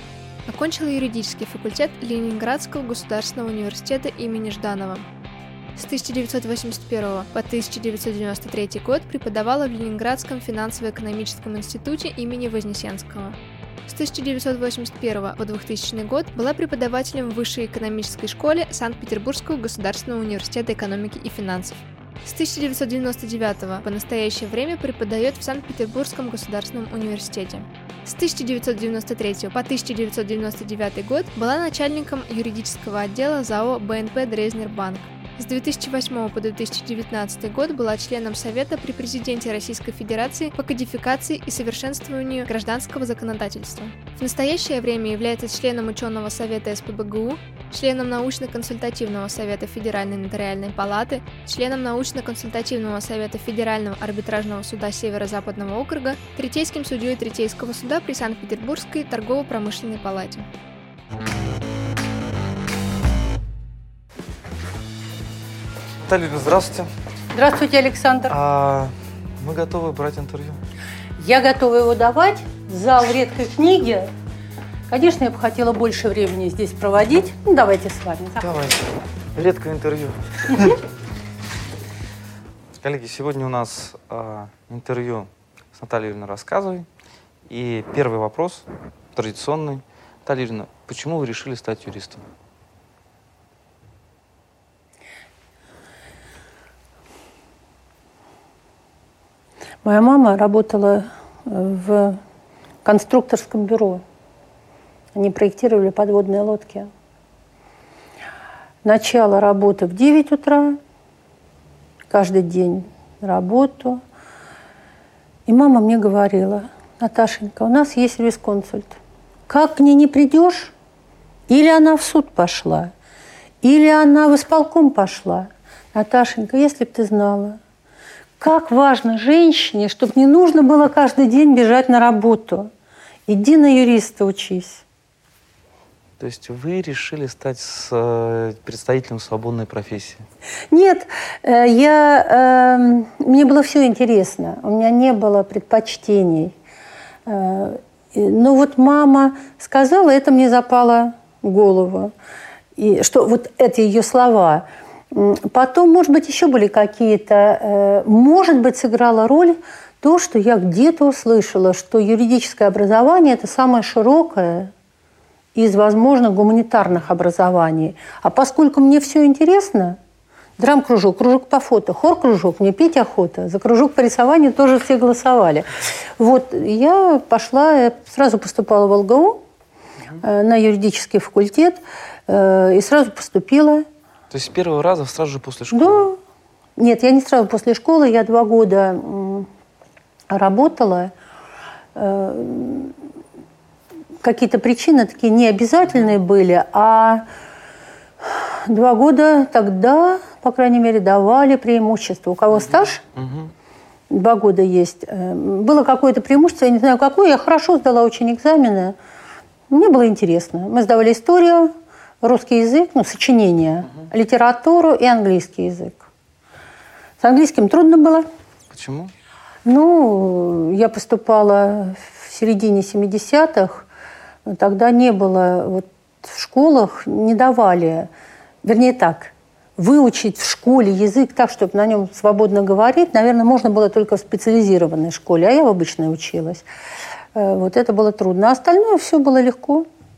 Окончила юридический факультет Ленинградского государственного университета имени Жданова. С 1981 по 1993 год преподавала в Ленинградском финансово-экономическом институте имени Вознесенского. С 1981 по 2000 год была преподавателем в Высшей экономической школе Санкт-Петербургского государственного университета экономики и финансов. С 1999 по настоящее время преподает в Санкт-Петербургском государственном университете. С 1993 по 1999 год была начальником юридического отдела ЗАО БНП Дрезнер Банк. С 2008 по 2019 год была членом Совета при президенте Российской Федерации по кодификации и совершенствованию гражданского законодательства. В настоящее время является членом ученого совета СПБГУ, членом научно-консультативного совета Федеральной нотариальной палаты, членом научно-консультативного совета Федерального арбитражного суда Северо-Западного округа, третейским судьей Третейского суда при Санкт-Петербургской торгово-промышленной палате. Наталья, здравствуйте. Здравствуйте, Александр. А, мы готовы брать интервью. Я готова его давать. Зал редкой книги. Конечно, я бы хотела больше времени здесь проводить. Ну, давайте с вами. Давайте. Редкое интервью. Коллеги, сегодня у нас э, интервью с Натальей Юрьевной Рассказовой. И первый вопрос, традиционный. Наталья Юрьевна, почему вы решили стать юристом? Моя мама работала э, в конструкторском бюро. Они проектировали подводные лодки. Начало работы в 9 утра, каждый день работу. И мама мне говорила, Наташенька, у нас есть юрисконсульт. Как к ней не придешь, или она в суд пошла, или она в исполком пошла. Наташенька, если бы ты знала, как важно женщине, чтобы не нужно было каждый день бежать на работу. Иди на юриста учись. То есть вы решили стать с, э, представителем свободной профессии? Нет, э, я, э, мне было все интересно. У меня не было предпочтений. Э, но вот мама сказала, это мне запало в голову. И что вот это ее слова – Потом, может быть, еще были какие-то... Э, может быть, сыграла роль то, что я где-то услышала, что юридическое образование – это самое широкое из возможных гуманитарных образований. А поскольку мне все интересно, драм-кружок, кружок по фото, хор-кружок, мне петь охота, за кружок по рисованию тоже все голосовали. Вот я пошла, сразу поступала в ЛГУ э, на юридический факультет э, и сразу поступила – то есть с первого раза сразу же после школы? Да. Нет, я не сразу после школы, я два года работала. Э, какие-то причины такие необязательные были, а два года тогда, по крайней мере, давали преимущество. У кого стаж, два года есть, э, было какое-то преимущество, я не знаю какое, я хорошо сдала очень экзамены, мне было интересно. Мы сдавали историю, русский язык, ну, сочинения, угу. литературу и английский язык. С английским трудно было. Почему? Ну, я поступала в середине 70-х, тогда не было, вот в школах не давали, вернее так, выучить в школе язык так, чтобы на нем свободно говорить, наверное, можно было только в специализированной школе, а я в обычной училась. Э, вот это было трудно. А остальное все было легко.